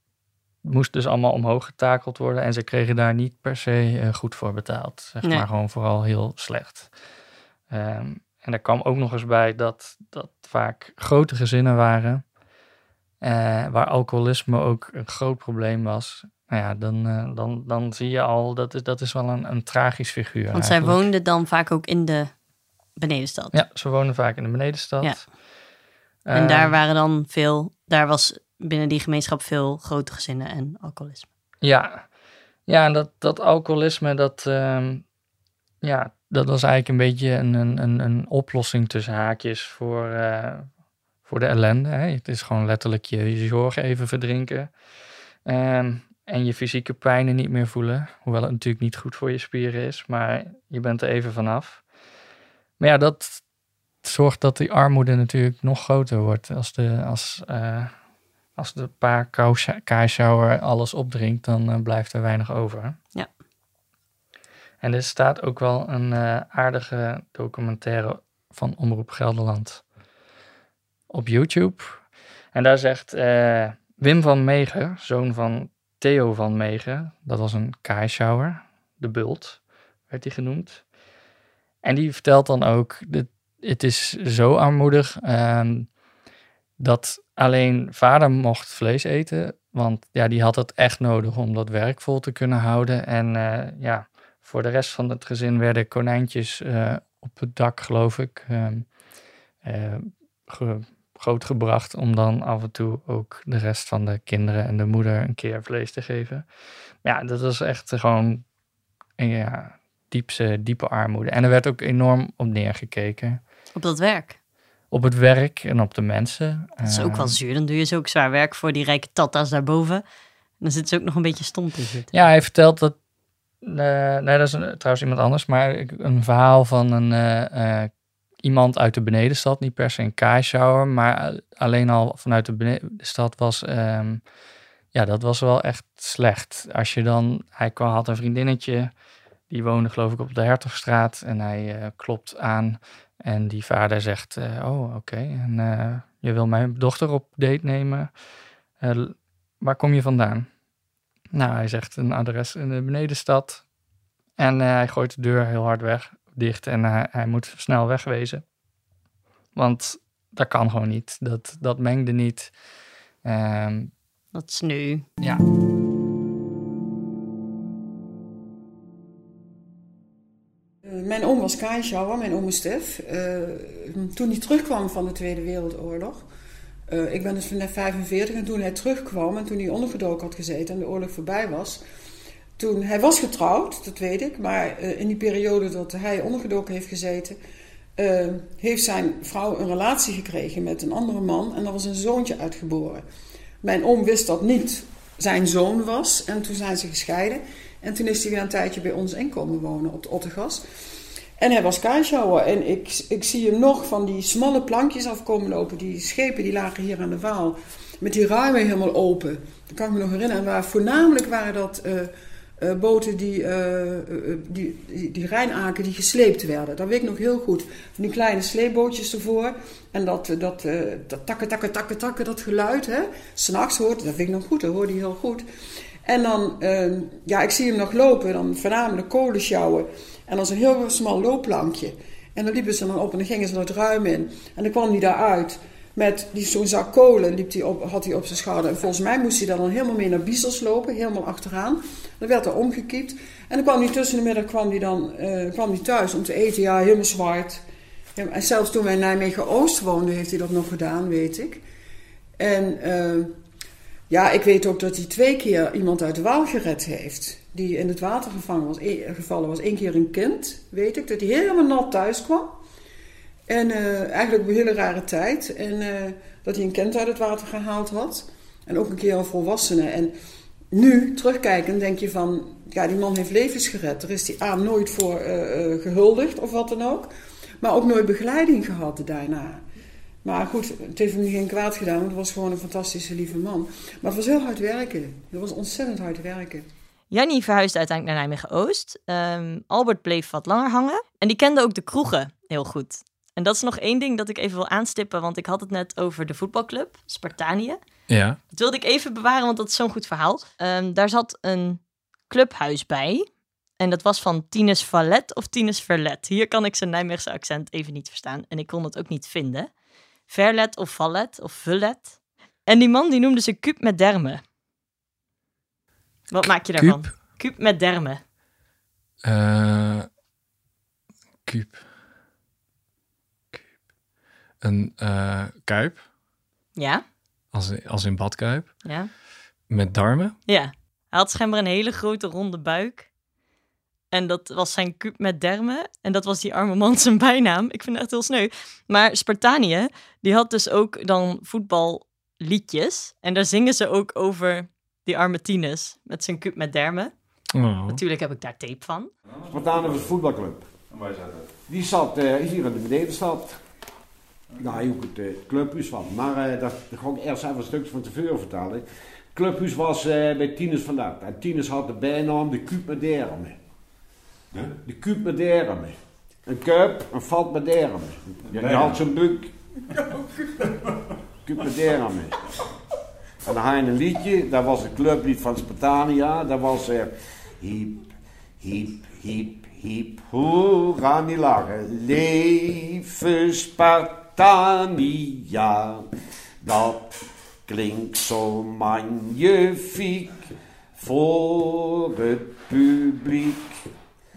moest dus allemaal omhoog getakeld worden. En ze kregen daar niet per se goed voor betaald. Zeg Nee. maar gewoon vooral heel slecht. Ehm, en er kwam ook nog eens bij dat dat vaak grote gezinnen waren. waar alcoholisme ook een groot probleem was. Nou ja, dan, eh, dan, dan zie je al, dat is, dat is wel een, een tragisch figuur. Want zij woonden dan vaak ook in de benedenstad. Ja, ze wonen vaak in de benedenstad. Ja. En daar waren dan veel, daar was binnen die gemeenschap veel grote gezinnen en alcoholisme. Ja, ja en dat, dat alcoholisme, dat, ehm, ja, dat was eigenlijk een beetje een, een, een, een oplossing tussen haakjes voor, eh, voor de ellende. Hè. Het is gewoon letterlijk je, je zorgen even verdrinken. Ehm, en je fysieke pijnen niet meer voelen. Hoewel het natuurlijk niet goed voor je spieren is, maar je bent er even vanaf. Maar ja, dat zorgt dat die armoede natuurlijk nog groter wordt. Als de, als, eh, als de paar kaaishouwer alles opdrinkt, dan eh, blijft er weinig over. Ja. En er staat ook wel een eh, aardige documentaire van Omroep Gelderland op YouTube. En daar zegt Wim van Meegen, zoon van Theo van Meegen, dat was een kaaishouwer, de bult werd hij genoemd. En die vertelt dan ook, het is zo armoedig ehm, dat alleen vader mocht vlees eten, want ja, die had het echt nodig om dat werk vol te kunnen houden. En eh, ja, voor de rest van het gezin werden konijntjes eh, op het dak, geloof ik, eh, ge- grootgebracht om dan af en toe ook de rest van de kinderen en de moeder een keer vlees te geven. Ja, dat was echt gewoon eh, ja, diepse, diepe armoede. En er werd ook enorm op neergekeken. Op dat werk. Op het werk en op de mensen. Dat is ook wel Eh, zuur. Dan doe je zo ook zwaar werk voor die rijke tata's daarboven. En dan zitten ze ook nog een beetje stom te zitten. Ja, hij vertelt dat. eh, nee, dat is een- trouwens iemand anders, maar ik- een verhaal van een, eh, iemand uit de benedenstad, niet per se een kaaishouwer, maar alleen al vanuit de benedenstad was. ehm, ja, dat was wel echt slecht. Als je dan, hij kwam, had een vriendinnetje, die woonde geloof ik op de Hertogstraat en hij eh, klopt aan en die vader zegt, eh, oh oké, en eh, je wil mijn dochter op date nemen. Waar kom je vandaan? Nou, hij zegt een adres in de benedenstad. En hij gooit de deur heel hard weg, dicht. En hij, hij moet snel wegwezen. Want dat kan gewoon niet. Dat, dat mengde niet. Ehm, Dat is nu. ja, Eh, mijn oom was Kaaischouwer, mijn oom Stef. Eh, toen hij terugkwam van de Tweede Wereldoorlog. eh, ik ben dus van net 45 en toen hij terugkwam en toen hij ondergedoken had gezeten en de oorlog voorbij was. Toen, hij was getrouwd, dat weet ik, maar eh, in die periode dat hij ondergedoken heeft gezeten, eh, heeft zijn vrouw een relatie gekregen met een andere man en daar was een zoontje uitgeboren. Mijn oom wist dat niet zijn zoon was en toen zijn ze gescheiden. En toen is hij weer een tijdje bij ons inkomen wonen op de Ottegas. En hij was kaarschouwer. En ik, ik zie hem nog van die smalle plankjes afkomen lopen. Die schepen die lagen hier aan de Waal. Met die ruimen helemaal open. Dat kan ik me nog herinneren. En waar, voornamelijk waren dat eh, eh, boten die, eh, eh, die, die, die Rijnaken die gesleept werden. Dat weet ik nog heel goed. Van die kleine sleepbootjes ervoor. En dat, dat, eh, dat takken, takken, takken, takken, dat geluid. hè. S'nachts hoort, dat weet ik nog goed. Dat hoorde hij heel goed. En dan, eh, ja, ik zie hem nog lopen. Dan voornamelijk kolen sjouwen. En dan zo'n heel smal loopplankje. En dan liepen ze dan op en dan gingen ze het ruim in. En dan kwam hij daaruit met die, zo'n zak kolen liep hij op, had hij op zijn schouder. En volgens mij moest hij dan, dan helemaal mee naar Biesels lopen, helemaal achteraan. Dan werd er omgekiept. En dan kwam hij tussen de middag kwam hij dan, eh, kwam hij thuis om te eten. Ja, helemaal zwart. En zelfs toen wij in Nijmegen-Oost woonden, heeft hij dat nog gedaan, weet ik. En eh, ja, ik weet ook dat hij twee keer iemand uit de Waal gered heeft. Die in het water gevangen was, e- gevallen was. Eén keer een kind, weet ik. Dat hij helemaal nat thuis kwam. En eh, eigenlijk een hele rare tijd. En eh, dat hij een kind uit het water gehaald had. En ook een keer een volwassene. En nu, terugkijkend, denk je van... Ja, die man heeft levens gered. Er is die A nooit voor eh, gehuldigd of wat dan ook. Maar ook nooit begeleiding gehad daarna. Maar goed, het heeft hem geen kwaad gedaan. Want het was gewoon een fantastische, lieve man. Maar het was heel hard werken. Het was ontzettend hard werken. Jannie verhuisde uiteindelijk naar Nijmegen-Oost. Ehm, Albert bleef wat langer hangen. En die kende ook de kroegen heel goed. En dat is nog één ding dat ik even wil aanstippen. Want ik had het net over de voetbalclub, Spartanië. Ja. Dat wilde ik even bewaren, want dat is zo'n goed verhaal. Ehm, daar zat een clubhuis bij. En dat was van Tinus Valet of Tinus Verlet. Hier kan ik zijn Nijmeegse accent even niet verstaan. En ik kon het ook niet vinden. Verlet of Valet of Vullet. En die man die noemde ze Kuip met dermen. Wat maak je daarvan? Kuip met dermen. Eh kuip. Kuip. Een eh, kuip, Ja, als, in- als in badkuip, ja, met darmen. ja. Hij had schijnbaar een hele grote ronde buik. En dat was zijn kuip met dermen. En dat was die arme man zijn bijnaam. Ik vind het echt heel sneu. Maar Spartanië, die had dus ook dan voetballiedjes. En daar zingen ze ook over die arme Tinus met zijn kuip met dermen. Oh. Natuurlijk heb ik daar tape van. Spartanen was voetbalclub. En waar zat dat? Die zat eh, hier in de benedenstad. Daar ook het eh, clubhuis van. Maar eh, dat, dat ga ik eerst even een stukje van tevoren vertellen. Het clubhuis was eh, bij Tinus vandaan. En Tinus had de bijnaam de dermen. De? De. Een kuip, een vat met dermen. Ja, die Bijnaam. had zo'n buk. Dermen. En dan had je een liedje, dat was het clublied van Spartania. Dat was er hiep, hiep, hiep, hiep, hoera niet lachen. Leven Spartania, dat klinkt zo magnifiek voor het publiek.